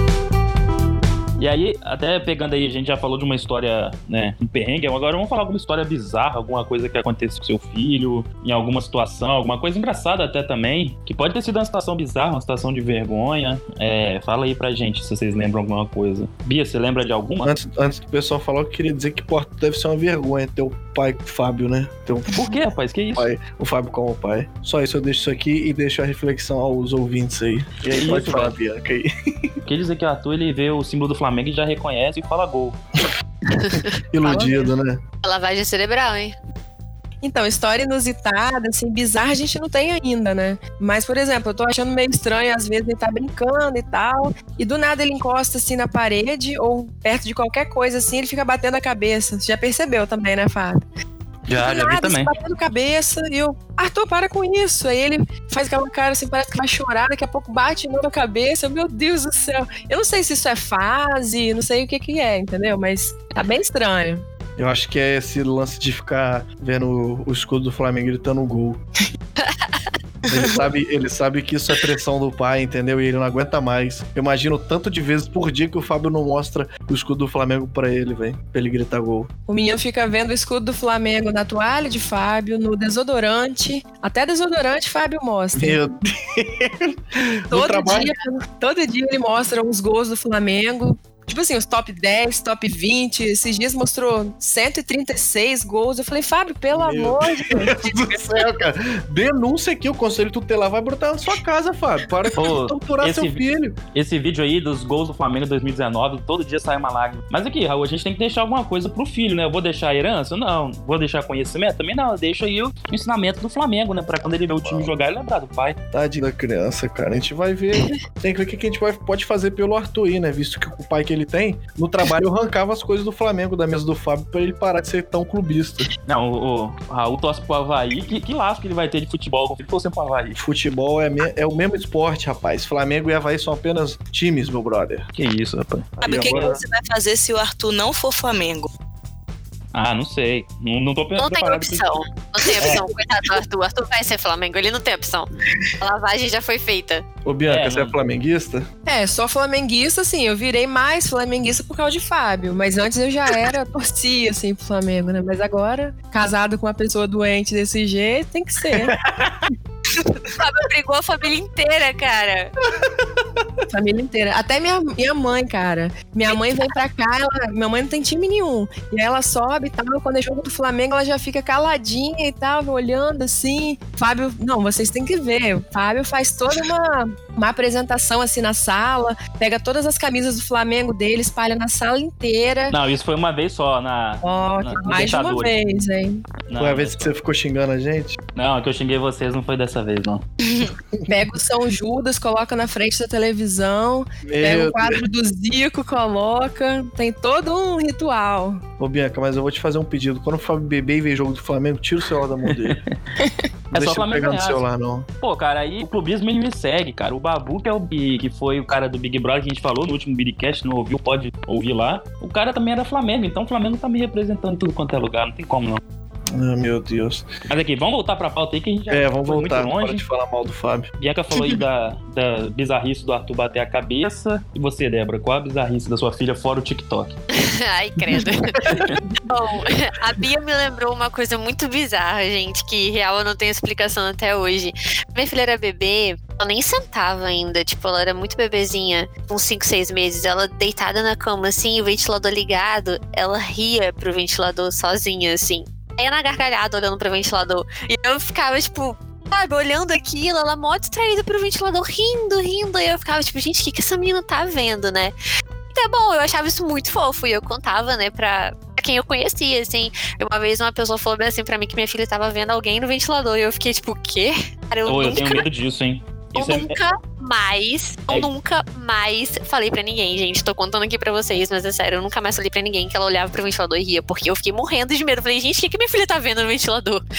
E aí, até pegando aí, a gente já falou de uma história, né, um perrengue, agora vamos falar alguma história bizarra, alguma coisa que aconteceu com seu filho, em alguma situação, alguma coisa engraçada até também, que pode ter sido uma situação bizarra, uma situação de vergonha. É, fala aí pra gente se vocês lembram alguma coisa. Bia, você lembra de alguma? Antes, antes do pessoal falar, eu queria dizer que, pô, deve ser uma vergonha ter o pai com o Fábio, né? Um Por quê, rapaz? Que isso? pai, o Fábio como pai. Só isso eu deixo isso aqui e deixo a reflexão aos ouvintes aí. Que isso, Pode falar? Bianca aí. Quer dizer que o Arthur ele vê o símbolo do Flamengo e já reconhece e fala gol. Iludido, né? Lavagem cerebral, hein? Então, história inusitada, assim, bizarra a gente não tem ainda, né? Mas, por exemplo, eu tô achando meio estranho, às vezes ele tá brincando e tal, e do nada ele encosta assim na parede ou perto de qualquer coisa assim, ele fica batendo a cabeça. Você já percebeu também, né, Fábio? Já, Do já vi nada, também. assim, batendo cabeça, e eu, Arthur, para com isso. Aí ele faz aquela cara assim, parece que vai chorar, daqui a pouco bate na cabeça. Meu Deus do céu. Eu não sei se isso é fase, não sei o que que é, entendeu? Mas tá bem estranho. Eu acho que é esse lance de ficar vendo o, escudo do Flamengo gritando gol. Ele sabe, ele sabe que isso é pressão do pai, entendeu? E ele não aguenta mais. Eu imagino tanto de vezes por dia que o Fábio não mostra o escudo do Flamengo pra ele, velho. Pra ele gritar gol. O menino fica vendo o escudo do Flamengo na toalha de Fábio, no desodorante. Até desodorante Fábio mostra. Meu Deus. Todo dia, todo dia ele mostra os gols do Flamengo. Tipo assim, os top 10, top 20. Esses dias mostrou 136 gols. Eu falei, Fábio, pelo Meu amor de Deus. do céu, cara. Denúncia aqui, o Conselho Tutelar vai botar na sua casa, Fábio. Para de Ô, torturar seu filho. Esse vídeo aí dos gols do Flamengo 2019, todo dia sai uma lágrima. Mas aqui, Raul, a gente tem que deixar alguma coisa pro filho, né? Eu vou deixar a herança? Não. Vou deixar conhecimento? Também não. Eu deixo aí o ensinamento do Flamengo, né? Pra quando ele ver o time jogar, ele lembrar do pai. Tadinho da criança, cara. A gente vai ver. Tem que ver o que que a gente vai, pode fazer pelo Arthur aí, né? Visto que o pai que ele tem, no trabalho eu arrancava as coisas do Flamengo da mesa do Fábio pra ele parar de ser tão clubista. Não, o, o Raul torce pro Havaí. Que, que lasco que ele vai ter de futebol filho torcendo pro Havaí? Futebol é, me- é o mesmo esporte, rapaz. Flamengo e Havaí são apenas times, meu brother. Que isso, rapaz. Sabe o que, que agora- você vai fazer se o Arthur não for Flamengo? Ah, não sei. Não, não tô Não tem opção. Não tem opção. Coitado do Arthur. Arthur vai ser Flamengo, ele não tem opção. A lavagem já foi feita. Ô, Bianca, É, você é não- flamenguista? É, só flamenguista, assim, eu virei mais flamenguista por causa de Fábio. Mas antes eu já era, torcia, assim, pro Flamengo, né? Mas agora, casado com uma pessoa doente desse jeito, tem que ser. Fábio brigou a família inteira, cara. Família inteira. Até minha, minha mãe, cara. Minha mãe vem pra cá, ela, minha mãe não tem time nenhum. E aí ela sobe e tal. Quando é jogo do Flamengo, ela já fica caladinha e tal, olhando assim. Fábio, não, vocês têm que ver. Fábio faz toda uma, uma apresentação assim na sala, pega todas as camisas do Flamengo dele, espalha na sala inteira. Não, isso foi uma vez só na. Ó, na- que no mais de uma vez, hein? Não, Foi a vez que você ficou xingando a gente? não, que eu xinguei vocês não foi dessa vez, não. Pega o São Judas, coloca na frente da televisão, pega Meu o quadro do Zico, coloca. Tem todo um ritual. Ô, Bianca, mas eu vou te fazer um pedido. Quando o Fábio beber e ver jogo do Flamengo, tira o celular da mão dele. É só o Flamengo pegar no celular, não. Pô, cara, aí o clubismo ele me segue, cara. O Babu, que é o que foi o cara do Big Brother que a gente falou no último Bigcast, não ouviu, pode ouvir lá. O cara também era Flamengo, então o Flamengo tá me representando em tudo quanto é lugar, não tem como não. Ah, meu Deus. Mas aqui, vamos voltar pra pauta aí que a gente já É, vamos foi voltar. muito Para longe. de falar mal do Fábio. Bianca falou aí da, da bizarrice do Arthur bater a cabeça. E você, Débora, qual a bizarrice da sua filha fora o TikTok? Ai, credo. Bom, a Bia me lembrou uma coisa muito bizarra, gente, que real eu não tenho explicação até hoje. Minha filha era bebê, ela nem sentava ainda, tipo, ela era muito bebezinha, uns 5, 6 meses. Ela deitada na cama, assim, o ventilador ligado, ela ria pro ventilador sozinha, assim. Na gargalhada olhando pro ventilador. E eu ficava, tipo, sabe, olhando aquilo, ela mó distraída pro ventilador, rindo, rindo. E eu ficava, tipo, gente, o que, que essa menina tá vendo, né? Então é bom, eu achava isso muito fofo. E eu contava, né, pra, quem eu conhecia, assim. Uma vez uma pessoa falou assim pra mim que minha filha tava vendo alguém no ventilador. E eu fiquei, tipo, o quê? Cara, eu eu nunca, tenho medo disso, hein? eu Isso é, nunca mais, eu É. nunca mais falei pra ninguém, gente. Tô contando aqui pra vocês, mas é sério, eu nunca mais falei pra ninguém que ela olhava pro ventilador e ria, porque eu fiquei morrendo de medo. Falei, gente, o que, que minha filha tá vendo no ventilador?